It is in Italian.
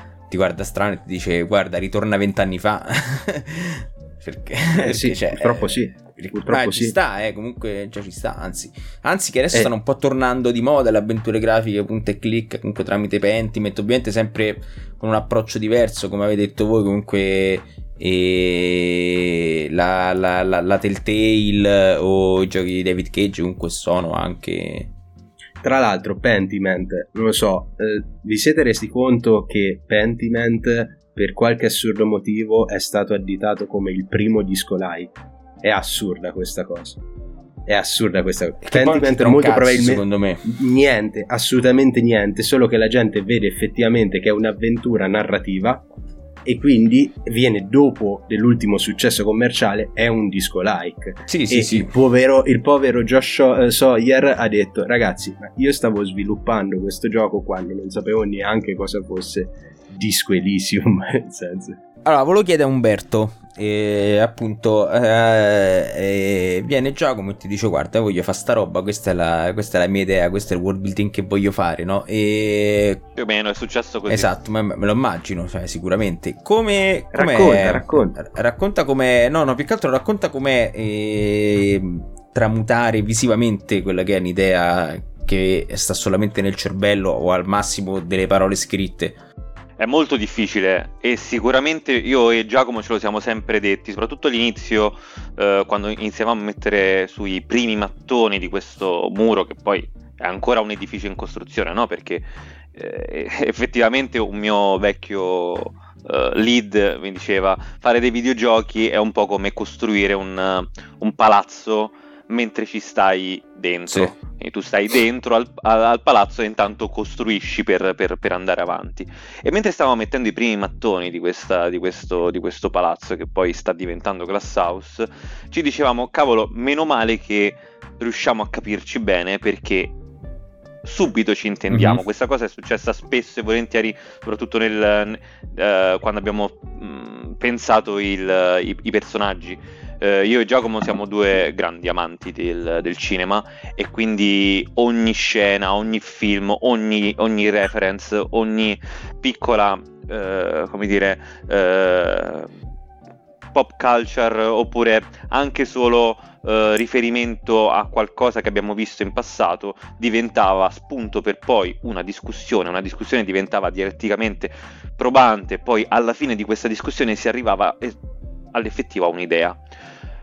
Ti guarda strano e ti dice guarda, ritorna vent'anni fa. perché, eh, sì, perché cioè, purtroppo sì. Purtroppo Ma ci sta, eh, comunque già ci sta, anzi. Anzi che adesso eh. stanno un po' tornando di moda le avventure grafiche, punta e click, comunque tramite Pentiment, ovviamente sempre con un approccio diverso, come avete detto voi, comunque e la, la, la, la Telltale o i giochi di David Cage comunque sono anche tra l'altro Pentiment non lo so eh, vi siete resi conto che Pentiment per qualche assurdo motivo è stato additato come il primo disco live è assurda questa cosa. È assurda questa cosa. Pentiment molto cazzo, probabilmente. Secondo me. Niente, assolutamente niente. Solo che la gente vede effettivamente che è un'avventura narrativa. E quindi viene dopo dell'ultimo successo commerciale. È un disco like. Sì, sì, e sì. Il, povero, il povero Josh eh, Sawyer ha detto: Ragazzi, io stavo sviluppando questo gioco quando non sapevo neanche cosa fosse Disco Elysium. Nel senso. Allora, volevo chiedere a Umberto e appunto eh, eh, viene Giacomo e ti dice guarda voglio fare sta roba questa è, la, questa è la mia idea questo è il world building che voglio fare no? e più o meno è successo così esatto ma me lo immagino cioè, sicuramente come racconta racconta racconta come no no più che altro racconta come eh, tramutare visivamente quella che è un'idea che sta solamente nel cervello o al massimo delle parole scritte è molto difficile e sicuramente io e Giacomo ce lo siamo sempre detti, soprattutto all'inizio eh, quando iniziavamo a mettere sui primi mattoni di questo muro che poi è ancora un edificio in costruzione, no? Perché eh, effettivamente un mio vecchio uh, lead mi diceva fare dei videogiochi è un po' come costruire un, un palazzo mentre ci stai dentro. Sì. E tu stai dentro al, al, palazzo e intanto costruisci per, per, per, andare avanti. E mentre stavamo mettendo i primi mattoni di, questa, di, questo, di questo palazzo, che poi sta diventando Glass House, ci dicevamo, cavolo, meno male che riusciamo a capirci bene perché subito ci intendiamo. Mm-hmm. Questa cosa è successa spesso e volentieri, soprattutto nel, uh, quando abbiamo mh, mm, pensato il, i, i, personaggi eh, io e Giacomo siamo due grandi amanti del, del, cinema e quindi ogni scena, ogni film, ogni, ogni reference, ogni piccola, eh, come dire, eh, pop culture oppure anche solo eh, riferimento a qualcosa che abbiamo visto in passato diventava spunto per poi una discussione, una discussione diventava dialetticamente probante, poi alla fine di questa discussione si arrivava all'effettiva un'idea.